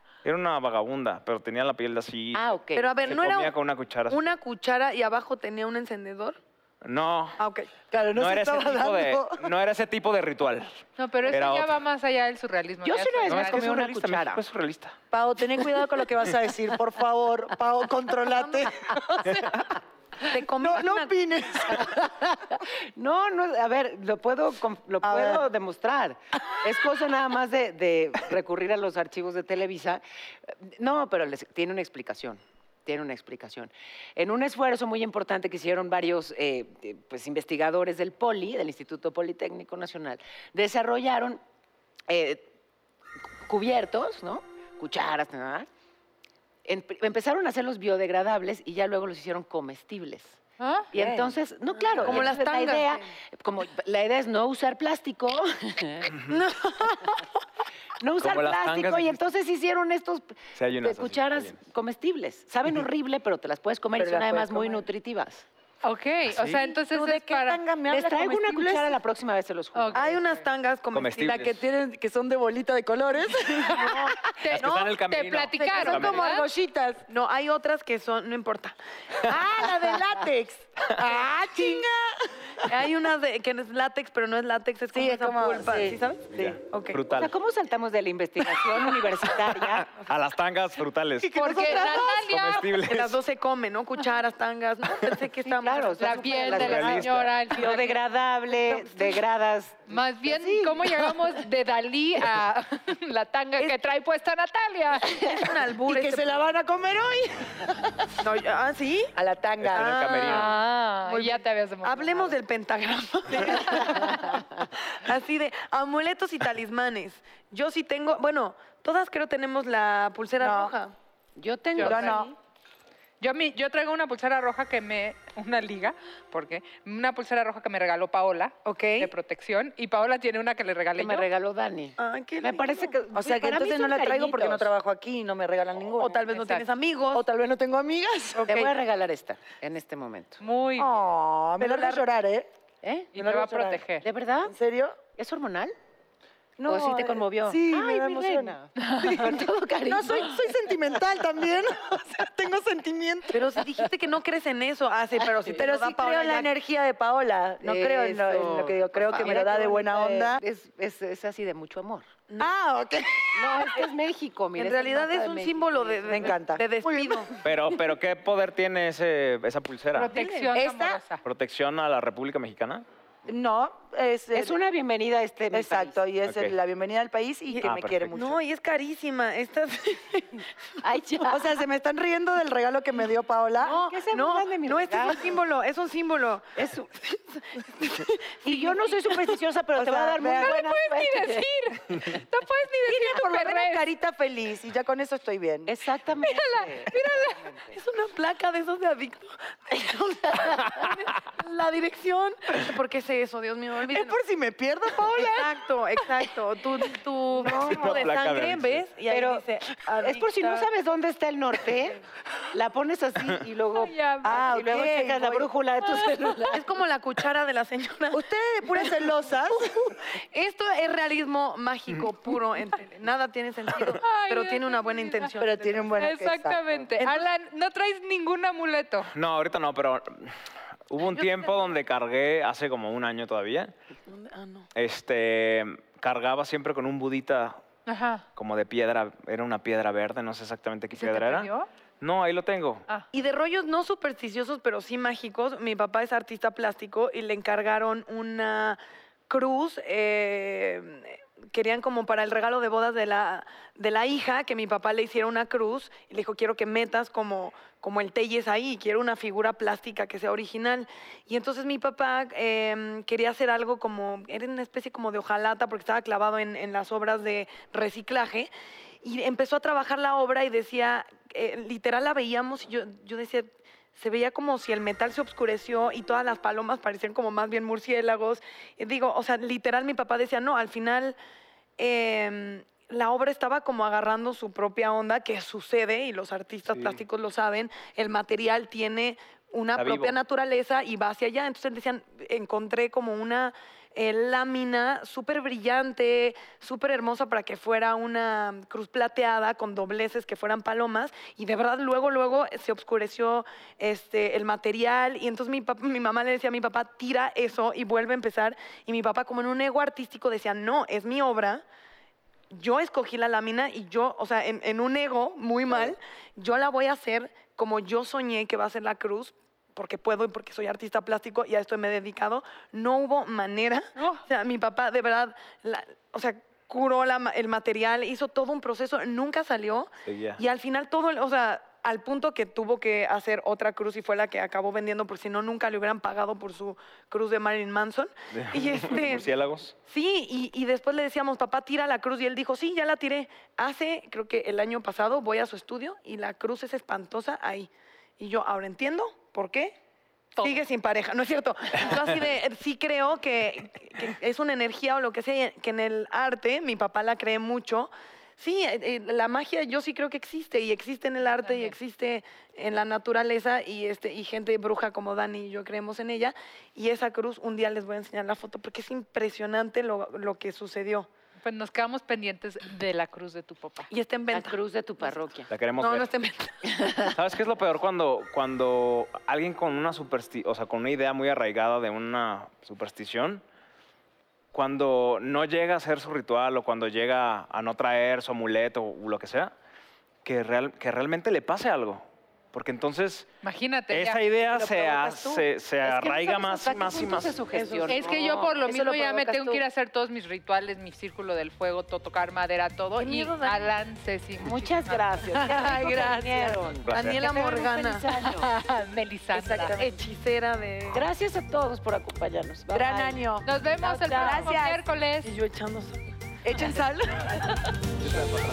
Era una vagabunda, pero tenía la piel así. Ah, ok. Pero a ver, se ¿no comía era con una cuchara. así. una cuchara y abajo tenía un encendedor? No, Ah, ok. Claro, no, no, se era ese estaba tipo de, dando. no era ese tipo de ritual. No, pero eso Era ya otra. va más allá del surrealismo. Yo ya sí una vez surreal. me comí una surrealista, cuchara. México es surrealista. Pau, ten cuidado con lo que vas a decir, por favor. Pau, controlate. Te comí No, no una- opines. No, no, a ver, lo puedo, com- lo A puedo ver. demostrar. Es cosa nada más de, de recurrir a los archivos de Televisa. No, pero les- tiene una explicación. Tiene una explicación. En un esfuerzo muy importante que hicieron varios eh, eh, pues, investigadores del POLI, del Instituto Politécnico Nacional, desarrollaron eh, cubiertos, ¿no? Cucharas, nada. Em- Empezaron a hacerlos biodegradables y ya luego los hicieron comestibles. ¿Ah? Y entonces, no, claro, Como y las entonces tangas, La idea, sí. como la idea es no usar plástico. no usar Como las tangas plástico y dijiste. entonces hicieron estos Sí, hay unas eh, así, cucharas hay unas. comestibles. Saben horrible, pero te las puedes comer Pero y son las además puedes muy comer. nutritivas. Ok, ¿Ah, o sea, entonces ¿Tú de es qué para... tanga me Les hablas, traigo una comestibles? cuchara la próxima vez, se los juro. Ok. Hay unas tangas comestibles. Comestibles. La que tienen, que son de bolita de colores. Te, Las que están en el te camerino. platicaron, Son como ¿verdad? argollitas. No, hay otras que son, no importa. ¡Ah, la de látex! ¡Ah, chinga! Hay unas de- que es látex, pero no es látex, es como es esa como- pulpa, sí. ¿sí sabes? Ya, Ok. O sea, Frutal. ¿cómo saltamos de la investigación universitaria? A las tangas frutales. Porque Natalia, comestibles. Que las dos se comen, ¿no? Cucharas, tangas, ¿no? Pensé que estábamos... claro, o sea, la piel de la surrealista. señora, el Biodegradable, degradas. Más bien, ¿cómo llegamos de Dalí a la tanga que trae puesta Natalia? es un albur. Y que este- se la van a comer hoy. No, ya- ah, ¿sí? A la tanga. Está en el camerino. Ah, Muy ya bien. te habías emocionado. Hablemos del pentagrama. Así de amuletos y talismanes. Yo sí tengo, bueno, todas creo tenemos la pulsera No. roja. Yo tengo. Yo no. Yo, mi- yo traigo una pulsera roja que me... Una liga, porque Una pulsera roja que me regaló Paola. Ok. De protección. Y Paola tiene una que le regalé Que me yo. regaló Dani. Ay, qué Me lindo. parece que. O sea, que para mí entonces son no la traigo porque no cariñitos. trabajo aquí y no me regalan ninguna. O tal vez no Exacto. tienes amigos. O tal vez no tengo amigas. Ok. Te voy a regalar esta en este momento. Muy... bien. Oh, me Pero lo la- a llorar, ¿eh? ¿Eh? y no te lo va a llorar. proteger. ¿De verdad? ¿En serio? ¿Es hormonal? ¿O sí te eh, conmovió? Sí, Ay, me da mi emoción. reina. Sí. Con todo cariño. No, soy, soy sentimental también. O sea, tengo sentimientos. Pero si dijiste que no crees en eso. Ah, sí, pero si te Pero lo da sí Paola creo en la ya- energía de Paola. No creo en lo, en lo Eso, que digo. por Creo que me favor. lo da de buena Mira qué onda. bonita Es, es, es así de mucho amor. Ah, ok. No, es que es México, mira. En es el realidad mapa es de un México. símbolo de, de- Me encanta. de despido. Pero, pero ¿qué poder tiene ese, esa pulsera? Protección Esta- amorosa. ¿Protección a la República Mexicana? No, es, Es una bienvenida a este. mi Exacto, país. y es Ok. la bienvenida al país y que Ah, me quiere perfecto. mucho. No, y es carísima. Estas... Ay, ya. O sea, se me están riendo del regalo que me dio Paola. No, qué se no, burlan de mi no, este es un regalo? símbolo, es un símbolo. Es un- y yo no soy supersticiosa, pero O te va a sea, dar muy vean. No le buena puedes ni suerte. decir. No puedes ni decir tu por lo menos perrez. carita feliz y ya con eso estoy bien. Exactamente. Es una placa de esos de adicto. O sea, la dirección, porque se hace eso, Dios mío, Es olvídenlo. por si me pierdo, Paola. Exacto, exacto. Tu, tu grupo de placa de sangre, adicción. ¿ves? Y ahí Pero dice, Es por si no adicta. sabes dónde está el norte, la pones así y luego, Ya, ah, y luego ok, checas la voy. brújula de tu celular. Es como la cuchara de la señora. Ustedes de puras celosas. Esto es realismo mágico puro. en tele. Nada tiene sentido, Ay, pero Dios tiene una de mi buena vida. intención. pero tienen buena Exactamente. Alan, no traes ningún amuleto. No, ahorita no, pero hubo un tiempo donde cargué, hace como un año todavía, ¿Dónde? Ah, no. este, cargaba siempre con un budita Ajá. como de piedra, era una piedra verde, no sé exactamente qué piedra era. perdió? No, ahí lo tengo. Ah. Y de rollos no supersticiosos, pero sí mágicos. Mi papá es artista plástico y le encargaron una cruz. eh, querían como para el regalo de bodas de la, de la hija que mi papá le hiciera una cruz. Y le dijo, quiero que metas como, como el Telles ahí. Quiero una figura plástica que sea original. Y entonces mi papá eh, quería hacer algo como... Era una especie como de hojalata porque estaba clavado en- en las obras de reciclaje y empezó a trabajar la obra y decía, eh, literal la veíamos y yo, yo decía, se veía como si el metal se obscureció y todas las palomas parecían como más bien murciélagos. Y digo, o sea, literal mi papá decía, no, al final em, la obra estaba como agarrando su propia onda, que sucede y los artistas Sí. plásticos lo saben, el material tiene una Está propia vivo. naturaleza y va hacia allá. Entonces decían, encontré como una eh, lámina súper brillante, súper hermosa para que fuera una cruz plateada con dobleces que fueran palomas y de verdad luego, luego se obscureció este, el material y entonces mi, pap- mi mamá le decía a mi papá, tira eso y vuelve a empezar y mi papá como en un ego artístico decía, no, es mi obra. Yo escogí la lámina y yo, o sea, en, en un ego muy mal, yo la voy a hacer como yo soñé que va a ser la cruz, porque puedo y porque soy artista plástico y a esto me he dedicado. No hubo manera No. o sea, mi papá de verdad, la- o sea, curó la ma- el material, hizo todo un proceso, nunca salió. Seguía. Y al final todo, el- o sea, al punto que tuvo que hacer otra cruz y fue la que acabó vendiendo, porque si no, nunca le hubieran pagado por su cruz de Marilyn Manson. Y este, Murciélagos. sí, y, y después le decíamos, papá, tira la cruz. Y él dijo, sí, ya la tiré. Hace, creo que el año pasado, voy a su estudio y la cruz es espantosa ahí. Y yo ahora entiendo por qué Todo. sigue sin pareja, ¿no es cierto? Yo así de, sí creo que, que es una energía o lo que sea, que en el arte, mi papá la cree mucho. Sí, eh, eh, la magia yo sí creo que existe y existe en el arte y También. existe en la naturaleza y, este, y gente bruja como Dani y yo creemos en ella. Y esa cruz, un día les voy a enseñar la foto porque es impresionante lo, lo que sucedió. Pues nos quedamos pendientes de la cruz de tu papá. Y está en La venta. cruz de tu parroquia. La queremos No, ver. no está en venta. ¿Sabes qué es lo peor cuando, cuando alguien con una supersti- o sea, con una idea muy arraigada de una superstición, cuando no llega a hacer su ritual o cuando llega a no traer su amuleto o lo que sea, que, real- que realmente le pase algo? Porque entonces Imagínate. ya. esa idea lo se, provocas hace- tú. se, se Es que no arraiga sabes más hasta y qué más y punto más. se sugestiona. Es que yo por lo Eso mismo ya me provocas tengo tú. que ir a hacer todos mis rituales, mis círculos del fuego, todo, tocar madera, todo. Qué Y miedo, Dani. Alan, Ceci. Muchas gracias. Ay, gracias. Placer. Daniela Morgana, gracias. Melisandra. hechicera de... Gracias a todos por acompañarnos. Bye, Gran bye. año. Nos vemos el próximo Gracias. miércoles. Y yo echando sal. Echen sal.